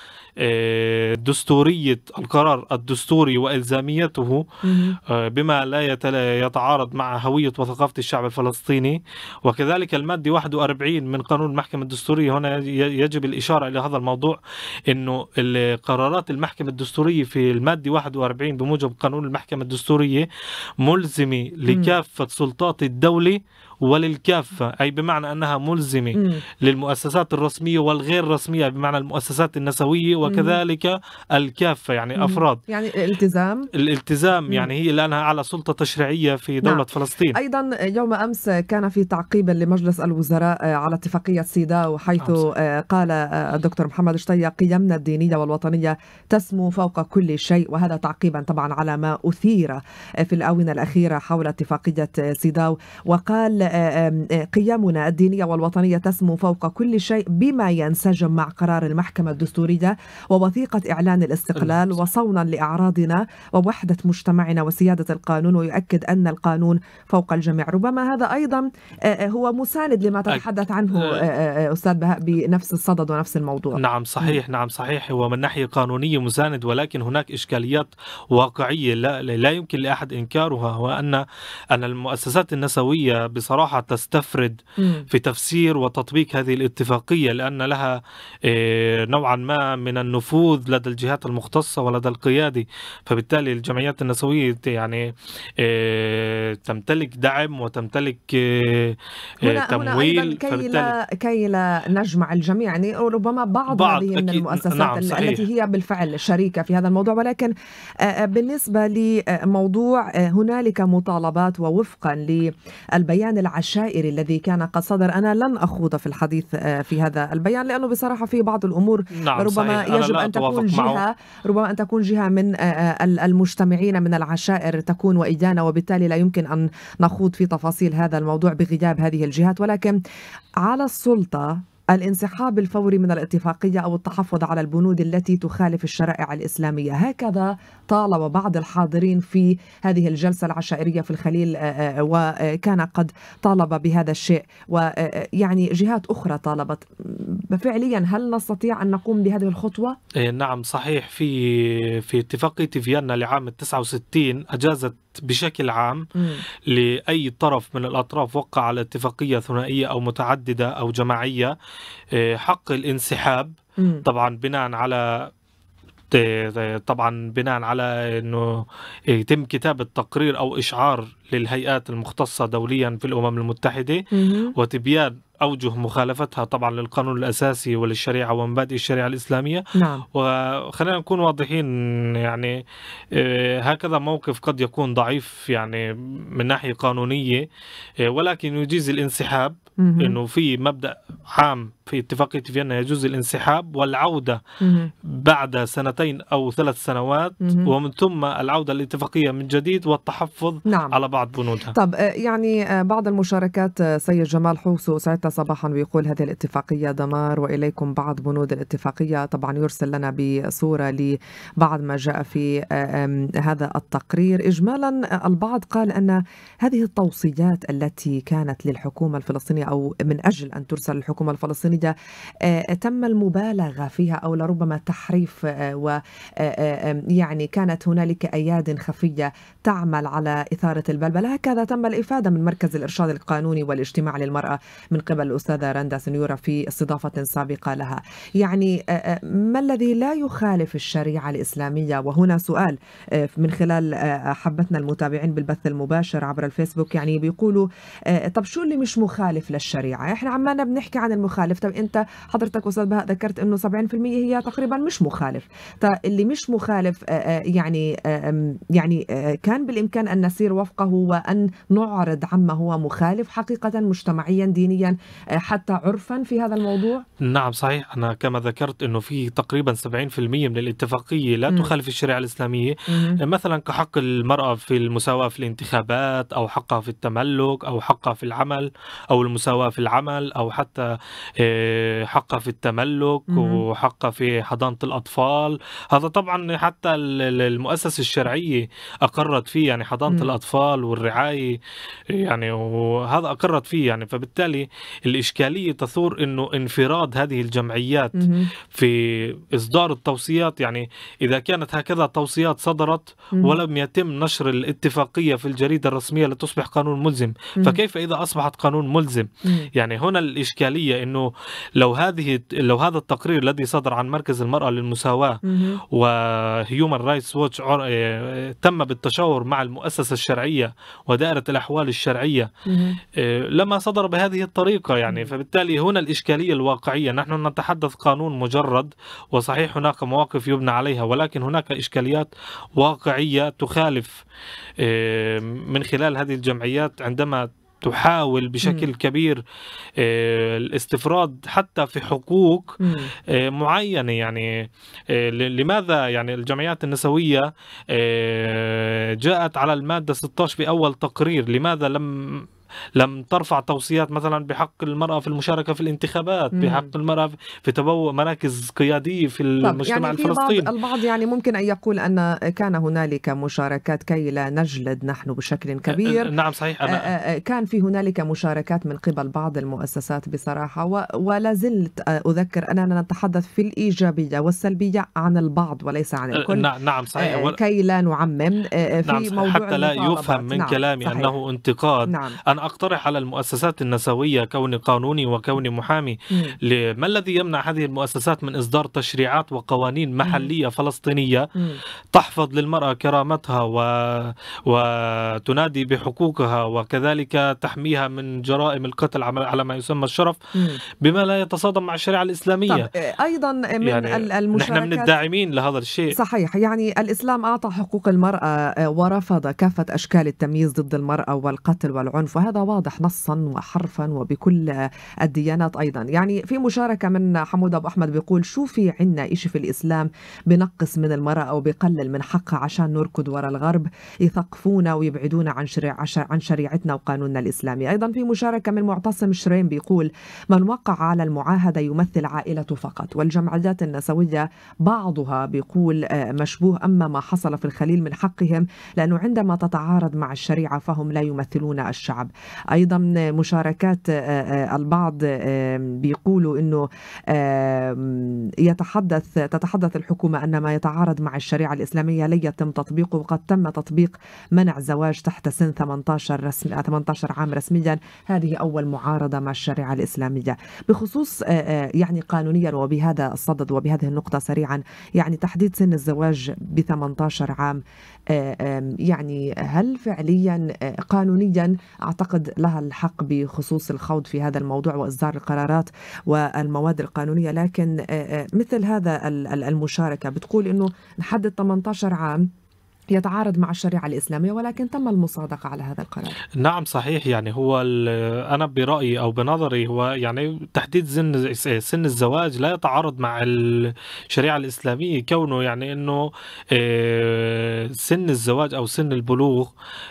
دستورية القرار الدستوري وإلزاميته آه، بما لا يتعارض مع هوية وثقافة الشعب الفلسطيني. وكذلك المادة 41 من قانون المحكمة الدستورية. هنا يجب الإشارة إلى هذا الموضوع أنه قرارات المحكمة الدستورية في المادة 41 بموجب قانون المحكمة الدستورية ملزمة لكافة سلطات الدولة وللكافة أي بمعنى أنها ملزمة م. للمؤسسات الرسمية والغير رسمية بمعنى المؤسسات النسوية وكذلك م. الكافة يعني م. أفراد يعني الالتزام الالتزام م. يعني هي لأنها على سلطة تشريعية في دولة نعم. فلسطين أيضا يوم أمس كان في تعقيب لمجلس الوزراء على اتفاقية سيداو حيث أمس. قال الدكتور محمد شطية قيمنا الدينية والوطنية تسمو فوق كل شيء وهذا تعقيبا طبعا على ما أثير في الآونة الأخيرة حول اتفاقية سيداو وقال قيمنا الدينية والوطنية تسمو فوق كل شيء بما ينسجم مع قرار المحكمة الدستورية ووثيقة إعلان الاستقلال وصونا لأعراضنا ووحدة مجتمعنا وسيادة القانون ويؤكد أن القانون فوق الجميع. ربما هذا أيضا هو مساند لما تتحدث عنه أستاذ بهاء بنفس الصدد ونفس الموضوع. نعم صحيح نعم صحيح. هو من ناحية قانونية مساند ولكن هناك إشكاليات واقعية لا, لا يمكن لأحد إنكارها هو أن أن المؤسسات النسوية بصراحة تستفرد في تفسير وتطبيق هذه الاتفاقية لأن لها آه، نوعا ما من النفوذ لدى الجهات المختصة ولدى القيادي. فبالتالي الجمعيات النسوية يعني آه، تمتلك دعم وتمتلك آه، هنا تمويل. هنا كي لا كي لا نجمع الجميع يعني ربما بعض, بعض هذه من المؤسسات نعم التي هي بالفعل شريكة في هذا الموضوع. ولكن بالنسبة لموضوع هنالك مطالبات ووفقا للبيان العشائري الذي كان قد صدر أنا لن أخوض في الحديث آه، في هذا البيان لأنه بصراحة في بعض الأمور نعم ربما صحيح. يجب أن تكون جهة معه. ربما أن تكون جهة من آه، آه، المجتمعين من العشائر تكون وإيانا وبالتالي لا يمكن أن نخوض في تفاصيل هذا الموضوع بغياب هذه الجهات ولكن على السلطة الانسحاب الفوري من الاتفاقية أو التحفظ على البنود التي تخالف الشرائع الإسلامية. هكذا طالب بعض الحاضرين في هذه الجلسة العشائرية في الخليل آه، آه، وكان قد طالب بهذا الشيء. ويعني جهات أخرى طالبت. فعليا هل نستطيع أن نقوم بهذه الخطوة؟ إيه، نعم صحيح. في في اتفاقية فيينا لعام 69 أجازت بشكل عام م. لأي طرف من الأطراف وقع على اتفاقية ثنائية أو متعددة أو جماعية إيه، حق الانسحاب م. طبعا بناء على طبعا بناء على إنه يتم كتابة تقرير أو إشعار للهيئات المختصة دوليا في الأمم المتحدة وتبيان أوجه مخالفتها طبعا للقانون الأساسي وللشريعة ومبادئ الشريعة الإسلامية. نعم. وخلينا نكون واضحين يعني آه، هكذا موقف قد يكون ضعيف يعني من ناحية قانونية آه، ولكن يجيز الانسحاب. إنه في مبدأ عام في اتفاقيه فيينا يجوز الانسحاب والعودة بعد سنتين أو ثلاث سنوات. ومن ثم العودة للاتفاقيه من جديد والتحفظ نعم. على بعض بنودها. طب آه، يعني بعض المشاركات سيد جمال حوسو سعدت صباحا ويقول هذه الاتفاقية دمار وإليكم بعض بنود الاتفاقية. طبعا يرسل لنا بصورة لبعض ما جاء في هذا التقرير. إجمالا البعض قال أن هذه التوصيات التي كانت للحكومة الفلسطينية أو من أجل أن ترسل الحكومة الفلسطينية تم المبالغة فيها أو لربما تحريف و يعني كانت هنالك أياد خفية تعمل على إثارة البلبلة. هكذا تم الإفادة من مركز الإرشاد القانوني والاجتماع للمرأة من قبل الأستاذة رندا سنيورا في استضافة سابقة لها. يعني ما الذي لا يخالف الشريعة الإسلامية؟ وهنا سؤال من خلال حبتنا المتابعين بالبث المباشر عبر الفيسبوك يعني بيقولوا طب شو اللي مش مخالف للشريعة؟ إحنا عمالنا بنحكي عن المخالف. طب أنت حضرتك أستاذ بهاء ذكرت إنه 70% هي تقريبا مش مخالف. طيب اللي مش مخالف يعني يعني كان بالإمكان أن نسير وفقه وأن نعرض عما هو مخالف حقيقة مجتمعيا دينيا حتى عرفا في هذا الموضوع؟ نعم صحيح أنا كما ذكرت أنه في تقريبا 70% من الاتفاقية لا م. تخالف الشريعة الإسلامية م. مثلا كحق المرأة في المساواة في الانتخابات أو حقها في التملك أو حقها في العمل أو المساواة في العمل أو حتى آه، حقها في التملك م. وحقها في حضانة الأطفال هذا طبعا حتى المؤسسة الشرعية أقرت فيه يعني حضانة. الأطفال والرعاية يعني وهذا أقرت فيه يعني. فبالتالي الإشكالية تثور أنه انفراد هذه الجمعيات في إصدار التوصيات. يعني إذا كانت هكذا توصيات صدرت ولم يتم نشر الاتفاقية في الجريدة الرسمية لتصبح قانون ملزم فكيف إذا أصبحت قانون ملزم؟ يعني هنا الإشكالية أنه لو هذه لو هذا التقرير الذي صدر عن مركز المرأة للمساواة وهيومن رايتس ووتش تم بالتشاور مع المؤسسة الشرعية ودائرة الأحوال الشرعية. آه، لما صدر بهذه الطريقة يعني فبالتالي هنا الإشكالية الواقعية. نحن نتحدث قانون مجرد وصحيح هناك مواقف يبنى عليها ولكن هناك إشكاليات واقعية تخالف آه، من خلال هذه الجمعيات عندما تحاول بشكل م. كبير آه، الاستفراد حتى في حقوق آه، معينة. يعني لماذا يعني الجمعيات النسوية جاءت على المادة 16 في اول تقرير؟ لماذا لم لم ترفع توصيات مثلا بحق المرأة في المشاركة في الانتخابات مم. بحق المرأة في تبوء مراكز قيادية في طب المجتمع يعني في بعض الفلسطيني البعض يعني ممكن أن يقول أن كان هنالك مشاركات كي لا نجلد نحن بشكل كبير نعم صحيح آه، أنا كان في هنالك مشاركات من قبل بعض المؤسسات بصراحة و- ولا زلت أذكر أننا نتحدث في الإيجابية والسلبية عن البعض وليس عن الكل نعم نعم صحيح كي لا نعمم في نعم صحيح. موضوع حتى لا. يفهم من نعم، كلامي صحيح. أنه انتقاد نعم أنا أقترح على المؤسسات النسوية كوني قانوني وكوني محامي. ما الذي يمنع هذه المؤسسات من إصدار تشريعات وقوانين محلية فلسطينية. تحفظ للمرأة كرامتها و... وتنادي بحقوقها وكذلك تحميها من جرائم القتل على ما يسمى الشرف. بما لا يتصادم مع الشريعة الإسلامية. طب آه، أيضا من يعني ال- نحن من الداعمين لهذا الشيء. صحيح يعني الإسلام أعطى حقوق المرأة آه، ورفض كافة أشكال التمييز ضد المرأة والقتل والعنف وهذا واضح نصا وحرفا وبكل الديانات أيضا. يعني في مشاركة من حمود أبو أحمد بيقول شو في عنا إشي في الإسلام بنقص من المرأة أو بقلل من حقها عشان نركض وراء الغرب يثقفونا ويبعدونا عن شريع عن شريعتنا وقانوننا الإسلامي. أيضا في مشاركة من معتصم شريم بيقول من وقع على المعاهدة يمثل عائلته فقط والجمعيات النسوية بعضها بيقول آه، مشبوه أما ما حصل في الخليل من حقهم لأنه عندما تتعارض مع الشريعة فهم لا يمثلون الشعب. أيضا مشاركات آه، آه، البعض بيقولوا آه، يتحدث تتحدث الحكومة أن ما يتعارض مع الشريعة الإسلامية لا يتم تطبيقه. وقد تم تطبيق منع زواج تحت سن 18 رسمي 18 عام رسميا. هذه أول معارضة مع الشريعة الإسلامية. بخصوص آه، يعني قانونيا وبهذا الصدد وبهذه النقطة سريعا يعني تحديد سن الزواج ب 18 عام يعني هل فعليا قانونيا أعتقد لها الحق بخصوص الخوض في هذا الموضوع وإصدار القرارات والمواد القانونية لكن مثل هذا ال- ال- المشاركة بتقول أنه نحدد 18 عام يتعارض مع الشريعة الإسلامية ولكن تم المصادقة على هذا القرار. نعم صحيح. يعني هو أنا برأيي أو بنظري هو يعني تحديد سن سن الزواج لا يتعارض مع الشريعة الإسلامية. كونه يعني إنه آه، سن الزواج أو سن البلوغ